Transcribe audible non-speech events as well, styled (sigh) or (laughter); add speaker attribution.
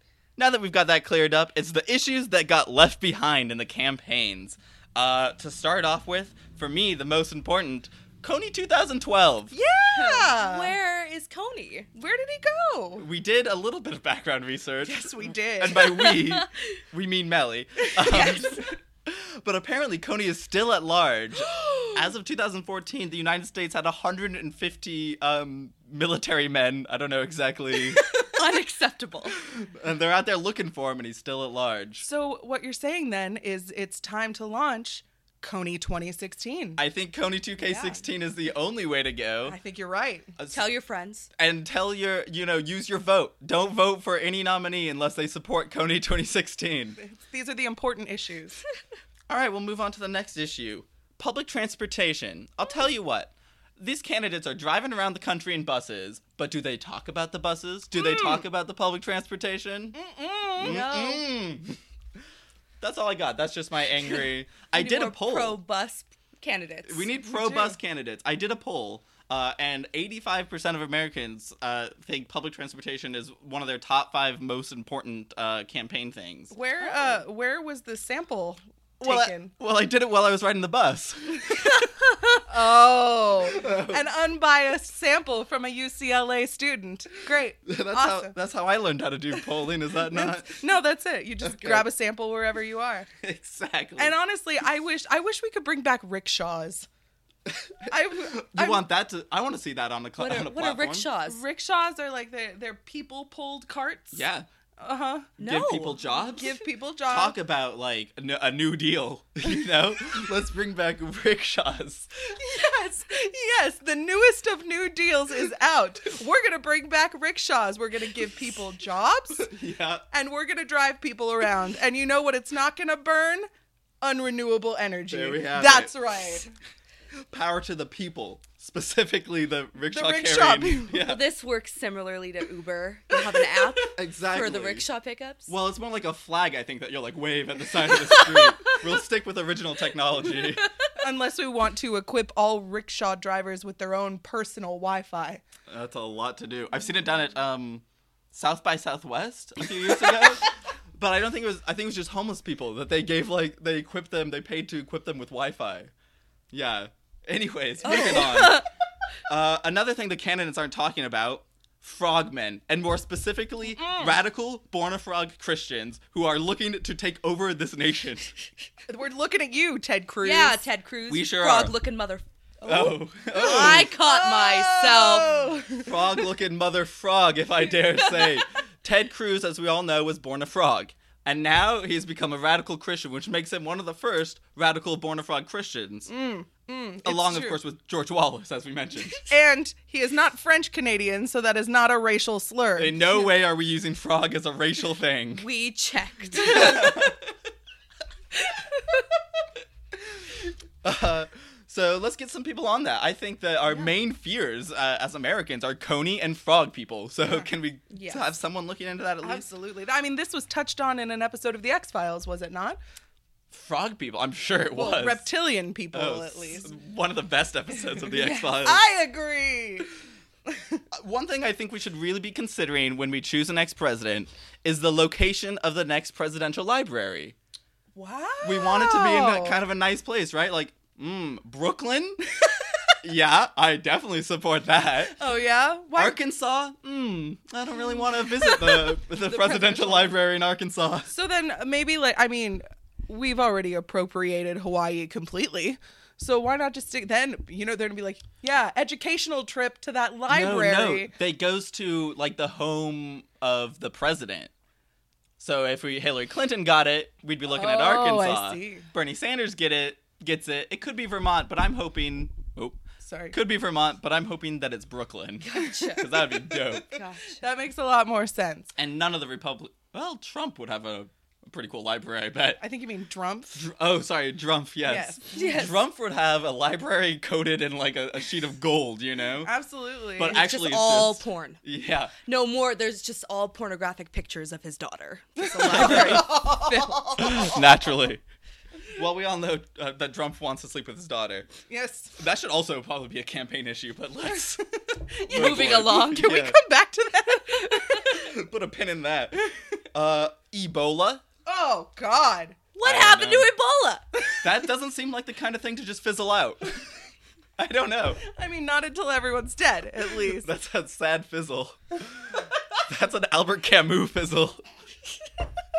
Speaker 1: now that we've got that cleared up, it's the issues that got left behind in the campaigns. Uh, to start off with, for me, the most important, Coney 2012.
Speaker 2: Yeah!
Speaker 3: Where is Coney?
Speaker 2: Where did he go?
Speaker 1: We did a little bit of background research.
Speaker 2: Yes, we did.
Speaker 1: And by
Speaker 2: (laughs)
Speaker 1: we, we mean Melly. Um, But apparently, Coney is still at
Speaker 2: (gasps)
Speaker 1: large. As of 2014, the United States had 150 um, military men. I don't know
Speaker 2: (laughs)
Speaker 1: exactly.
Speaker 3: (laughs) Unacceptable.
Speaker 1: and they're out there looking for him, and he's still at large.
Speaker 2: so what you're saying then is it's time to launch Coney 2016. I,
Speaker 1: I think Coney 2K16 is the only way to go.
Speaker 2: think you're right.
Speaker 3: Tell your friends.
Speaker 1: and tell your you know use your vote don't vote for any nominee unless they support coney 2016
Speaker 2: These are the important issues.
Speaker 1: all right we'll move on to the next issue public transportation i'll tell you what these candidates are driving around the country in buses but do they talk about the buses do they talk about the public transportation Mm-mm. that's all i got that's just my angry i did a poll
Speaker 3: Pro bus candidates.
Speaker 1: we need pro bus candidates. I did a poll, uh, and 85% of Americans uh, think public transportation is one of their top five most important uh, campaign things.
Speaker 2: Where uh, where was the sample
Speaker 1: Well uh, I,
Speaker 2: taken?
Speaker 1: well, I did it while I was riding the bus. (laughs)
Speaker 2: Oh, (laughs) an unbiased sample from a UCLA student. Great.
Speaker 1: (laughs) that's, how,
Speaker 2: awesome.
Speaker 1: that's how I learned how to do polling, is (laughs) that not?
Speaker 2: no, that's it. You just grab a sample wherever
Speaker 1: (laughs)
Speaker 2: you are.
Speaker 1: exactly.
Speaker 2: And honestly, I wish I wish we could bring back
Speaker 1: (laughs)
Speaker 2: rickshaws. I,
Speaker 1: you
Speaker 2: I
Speaker 1: want that to, I want to see that on the cl-
Speaker 3: What
Speaker 1: on
Speaker 3: are,
Speaker 1: a
Speaker 3: what are
Speaker 1: platform.
Speaker 3: rickshaws?
Speaker 2: rickshaws are like they're, they're people pulled carts.
Speaker 1: Yeah.
Speaker 2: Uh huh.
Speaker 1: Give
Speaker 3: No.
Speaker 1: people jobs.
Speaker 2: Give people jobs.
Speaker 1: Talk about like a n- a new deal, (laughs) you know? Let's bring back rickshaws.
Speaker 2: Yes, yes. The newest of new deals is out. We're gonna bring back rickshaws. We're gonna give people jobs,
Speaker 1: (laughs) Yeah.
Speaker 2: and we're gonna drive people around. And you know what? It's not gonna burn unrenewable energy.
Speaker 1: There we have
Speaker 2: That's
Speaker 1: it.
Speaker 2: right.
Speaker 1: power to the people, specifically the rickshaw,
Speaker 2: rickshaw
Speaker 1: carrying.
Speaker 2: people.
Speaker 1: Yeah,
Speaker 3: This works similarly to Uber. You have an app
Speaker 1: exactly.
Speaker 3: for the rickshaw pickups.
Speaker 1: Well, it's more like a flag, I think, that you'll like wave at the side of the street. we'll stick with original (laughs) technology.
Speaker 2: Unless we want to equip all rickshaw drivers with their own personal Wi-Fi.
Speaker 1: That's a lot to do. I've seen it done at um, South by Southwest a few years ago. But I don't think it was. I think it was just homeless people that they gave like they equipped them. They paid to equip them with Wi-Fi. Yeah. Anyways, moving on. Uh, another thing the candidates aren't talking about: frogmen, and more specifically, radical born a frog Christians who are looking to take over this nation.
Speaker 2: We're looking at you, Ted Cruz.
Speaker 3: yeah, Ted Cruz.
Speaker 1: We sure are.
Speaker 3: frog looking mother.
Speaker 1: Oh, (laughs)
Speaker 3: (laughs) I caught myself.
Speaker 1: frog looking mother frog, if I dare say. Ted Cruz, as we all know, was born a frog. And now he's become a radical Christian, which makes him one of the first radical born a frog Christians. Along, of
Speaker 2: Mm, true.
Speaker 1: course, with George Wallace, as we
Speaker 2: (laughs)
Speaker 1: mentioned.
Speaker 2: And he is not French Canadian, so that is not a racial slur.
Speaker 1: In no way are we using frog as a racial thing.
Speaker 3: We (laughs) checked.
Speaker 1: Uh, so let's get some people on that. I think that our main fears uh, as Americans are coney and frog people. So can we
Speaker 2: Yes.
Speaker 1: have someone looking into that at least?
Speaker 2: Absolutely. I mean, this was touched on in an episode of The X Files, was it not?
Speaker 1: Frog people, I'm sure it
Speaker 2: Well,
Speaker 1: was.
Speaker 2: reptilian people,
Speaker 1: Oh,
Speaker 2: at least.
Speaker 1: s- One of the best episodes
Speaker 2: (laughs)
Speaker 1: of the X Files.
Speaker 2: I agree.
Speaker 1: One thing I think we should really be considering when we choose an ex president is the location of the next presidential library.
Speaker 2: Wow.
Speaker 1: We want it to be in a, kind of a nice place, right? Like, mm, Brooklyn? (laughs) yeah, I definitely support that.
Speaker 2: Oh yeah. Why?
Speaker 1: Arkansas? Mm, I don't really want to visit (laughs) the, the, presidential library in Arkansas.
Speaker 2: so then uh, maybe like I mean, we've already appropriated Hawaii completely. So why not just stick then? You know they're gonna be like, yeah, educational trip to that
Speaker 1: No, no.
Speaker 2: library.
Speaker 1: They goes to like the home of the president. So if we Hillary Clinton got it, we'd be looking at
Speaker 2: Oh, I
Speaker 1: Arkansas.
Speaker 2: see.
Speaker 1: Bernie Sanders get it gets it. It could be Vermont, but I'm hoping oh,
Speaker 2: Sorry,
Speaker 1: could be Vermont, but I'm hoping that it's Brooklyn. (laughs) Gotcha. Cuz
Speaker 2: (laughs)
Speaker 1: that would be dope.
Speaker 2: that makes a lot more sense.
Speaker 1: And none of the Republic well, Trump would have a A pretty cool library, I bet.
Speaker 2: I think you mean Drumpf.
Speaker 1: Dr- Oh, sorry, Drumpf, yes.
Speaker 2: Yes. Yes.
Speaker 1: Drumpf would have a library coated in like a, a sheet of gold, you know?
Speaker 2: Absolutely.
Speaker 1: But
Speaker 2: I,
Speaker 1: actually,
Speaker 3: just all
Speaker 1: it's just-
Speaker 3: porn.
Speaker 1: Yeah.
Speaker 3: No more. There's just all pornographic pictures of his daughter.
Speaker 1: Naturally. Well, we all know uh, that Drumpf wants to sleep with his daughter.
Speaker 2: yes. (laughs)
Speaker 1: That should also probably be a campaign issue, but let's
Speaker 3: (laughs)
Speaker 1: (laughs)
Speaker 3: Moving along.
Speaker 1: Can
Speaker 2: We come back to that. (laughs)
Speaker 1: put a pin in that? Uh, Ebola.
Speaker 2: oh God.
Speaker 3: What
Speaker 1: I don't
Speaker 3: happened
Speaker 1: know.
Speaker 3: to
Speaker 1: (laughs)
Speaker 3: Ebola?
Speaker 1: That doesn't seem like the kind of thing to just fizzle out. (laughs) I don't know.
Speaker 2: I mean, not until everyone's dead, at least.
Speaker 1: That's a sad fizzle. That's an Albert Camus fizzle.